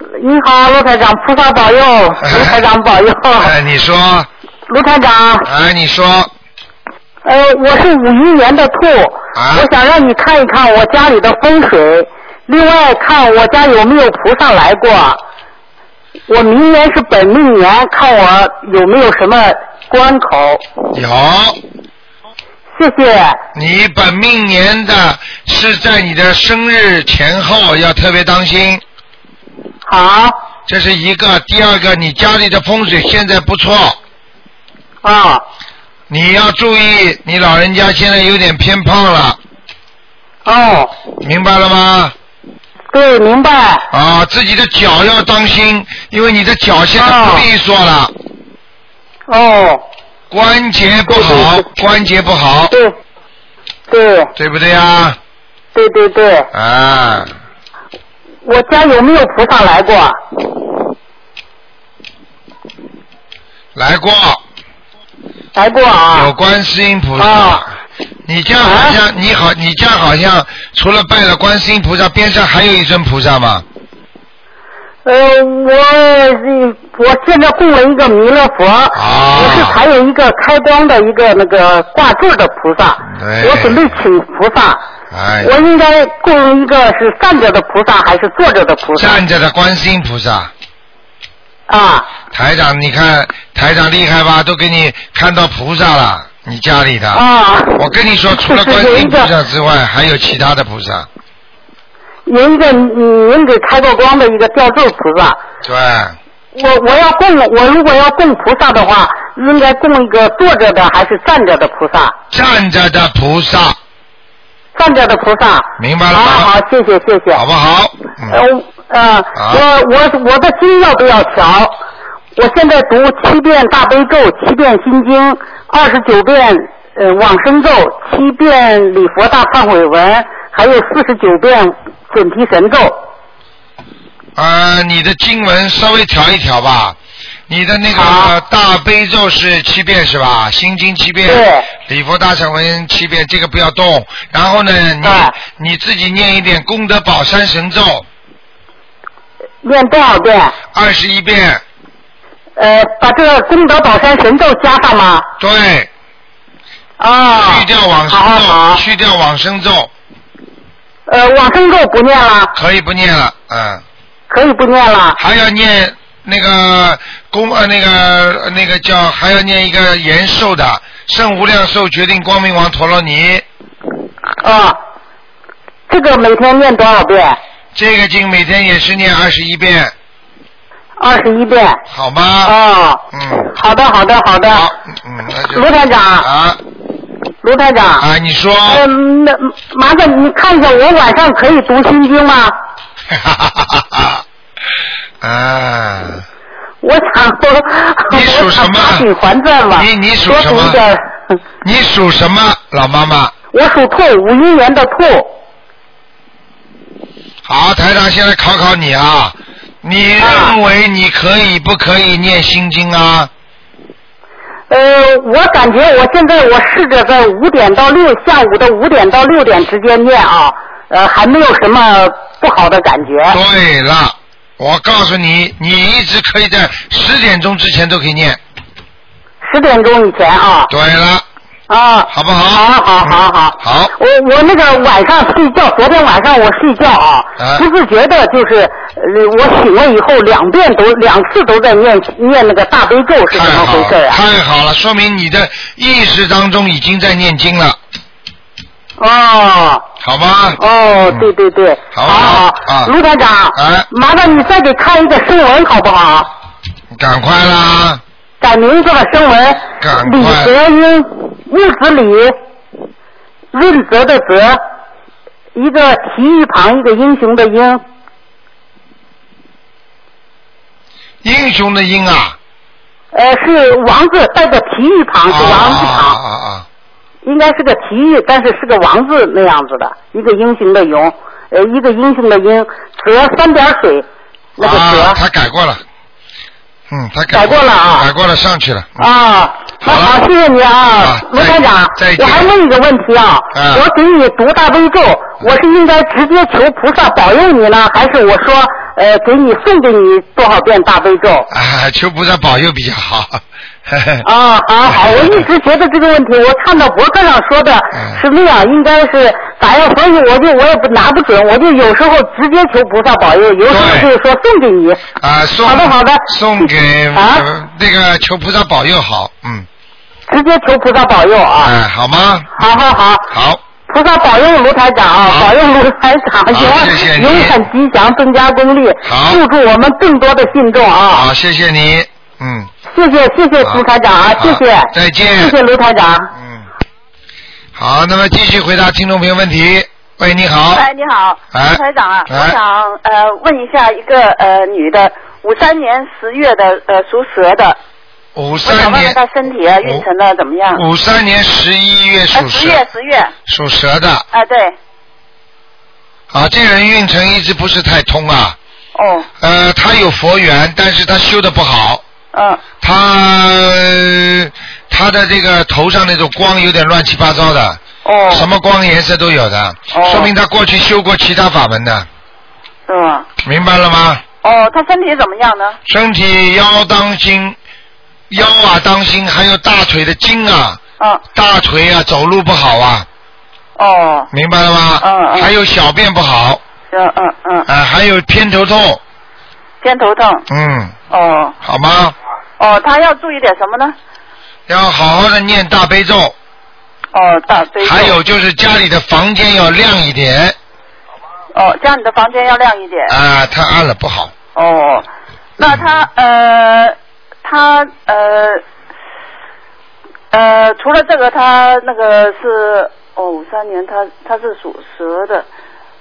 你好，卢台长，菩萨保佑，卢台长保佑，哎，你说，卢台长，哎，你说，呃，我是五一年的兔，啊我想让你看一看我家里的风水，另外看我家有没有菩萨来过。我明年是本命年，看我有没有什么关口。有，谢谢。你本命年的是在你的生日前后，要特别当心。好。这是一个，第二个，你家里的风水现在不错。啊。你要注意，你老人家现在有点偏胖了。哦。明白了吗？对，明白。啊，自己的脚要当心，因为你的脚现在不利索了。啊哦。关节不好，关节不好。对。对。对不对呀？对对对，啊，我家有没有菩萨来过？来过。来过啊。有观世音菩萨。你家好像、你好，你家好像除了拜了观世音菩萨，边上还有一尊菩萨嘛？呃，我我现在供了一个弥勒佛，我是还有一个开光的一个那个挂坠的菩萨，对我准备请菩萨，哎，我应该供一个是站着的菩萨还是坐着的菩萨？站着的观世音菩萨。啊。台长，你看台长厉害吧？都给你看到菩萨了，你家里的。啊。我跟你说，除了观世音菩萨之外，还有其他的菩萨。有一个您您给开过光的一个吊坠菩萨，对，我我要供我如果要供菩萨的话，应该供一个坐着的还是站着的菩萨？站着的菩萨，站着的菩萨。明白了吗？好，谢谢谢谢。好不好？嗯啊呃呃，我我我的经要不要调？我现在读七遍大悲咒，七遍心经，二十九遍呃往生咒，七遍礼佛大忏悔文，还有四十九遍准提神咒。呃，你的经文稍微调一调吧。你的那个大悲咒是七遍是吧？心经七遍，礼佛大忏文七遍，这个不要动。然后呢，你你自己念一点功德宝山神咒念多少遍？二十一遍，呃，把这个功德宝山神咒加上吗？对。啊。去掉往生咒，去掉往生咒，呃，往生咒不念了，可以不念了，嗯。可以不念了。还要念那个功呃那个呃那个叫还要念一个延寿的圣无量寿决定光明王陀罗尼。啊，这个每天念多少遍？这个经每天也是念二十一遍，二十一遍。好吗？啊。嗯。好的，好的，好的。嗯，那就卢台长。啊。卢台长。啊，你说。嗯，那麻烦你看一下，我晚上可以读心经吗？ 啊，我想， 你属什么？打顶还债吧。你你属多什读么一点你属什么，老妈妈？我属兔，五一年的兔。好，台长现在考考你啊，你啊认为你可以不可以念心经啊？呃，我感觉我现在我试着在五点到六下午的五点到六点之间念啊，呃，还没有什么不好的感觉。对了，我告诉你，你一直可以在十点钟之前都可以念。十点钟以前啊。对了，啊，好不好？好好好好。好。我我那个晚上睡觉，昨天晚上我睡觉啊，啊不自觉的就是，呃，我醒了以后两遍都两次都在念念那个大悲咒是怎么回事啊？太好了，说明你的意识当中已经在念经了，哦好吗？嗯哦，对对对，好不好啊，卢台长，哎麻烦你再给看一个声纹好不好？赶快啦！改名字的声纹，赶李快泽英，木子李，润泽的泽，一个奇遇旁，一个英雄的英，英雄的英啊，呃，是王字带个奇遇旁，啊是啊王字啊旁，啊啊！应该是个奇遇，但是是个王字那样子的，一个英雄的勇，呃，一个英雄的英，泽三点水，那个泽。啊，他改过了，嗯，他改过了啊改过了，上去了。啊，好那了好，谢谢你啊啊，卢再台长再，见我还问一个问题啊，啊我给你读大悲咒，嗯我是应该直接求菩萨保佑你呢，还是我说呃给你送给你多少遍大悲咒？啊，求菩萨保佑比较好。啊， 好好，我一直觉得这个问题，我看到博客上说的嗯是那样，应该是咋样，所以我就我也不拿不准，我就有时候直接求菩萨保佑，有时候对就是说送给你。啊，送好的好的送给、啊呃那个求菩萨保佑好，嗯，直接求菩萨保佑哎、啊！好吗？好好好，好，菩萨保佑卢台长啊，好保佑卢台长，好谢谢你永永远吉祥，增加功力好，助住我们更多的信众啊！好，谢谢你，嗯谢谢谢谢好卢台长啊，谢谢好，再见谢谢卢台长。嗯，好，那么继续回答听众朋友问题。喂，你好，哎，你好，哎卢台长啊，哎我想呃问一下一个呃女的，五三年十月的呃属蛇的，五我想三问问年她身体啊运程的怎么样？五三年十一月呃，属蛇，十月十月，属蛇的，啊对，啊，这人运程一直不是太通啊，哦，呃，他有佛缘，但是他修的不好，嗯他呃他的这个头上那种光有点乱七八糟的，哦，什么光颜色都有的，哦说明他过去修过其他法门的，是吧？明白了吗？嗯哦，她身体怎么样呢？身体腰当心，腰啊当心，还有大腿的筋啊，嗯大腿啊走路不好啊，哦，明白了吗？嗯嗯还有小便不好，嗯嗯嗯，啊，还有偏头痛，偏头痛，嗯，哦好吗？哦，她要注意点什么呢？要好好的念大悲咒，哦，大悲咒还有就是家里的房间要亮一点，哦，家里的房间要亮一点。啊，太暗了不好。哦，那他呃，他呃呃，除了这个，他那个是哦，五三年他他是属蛇的，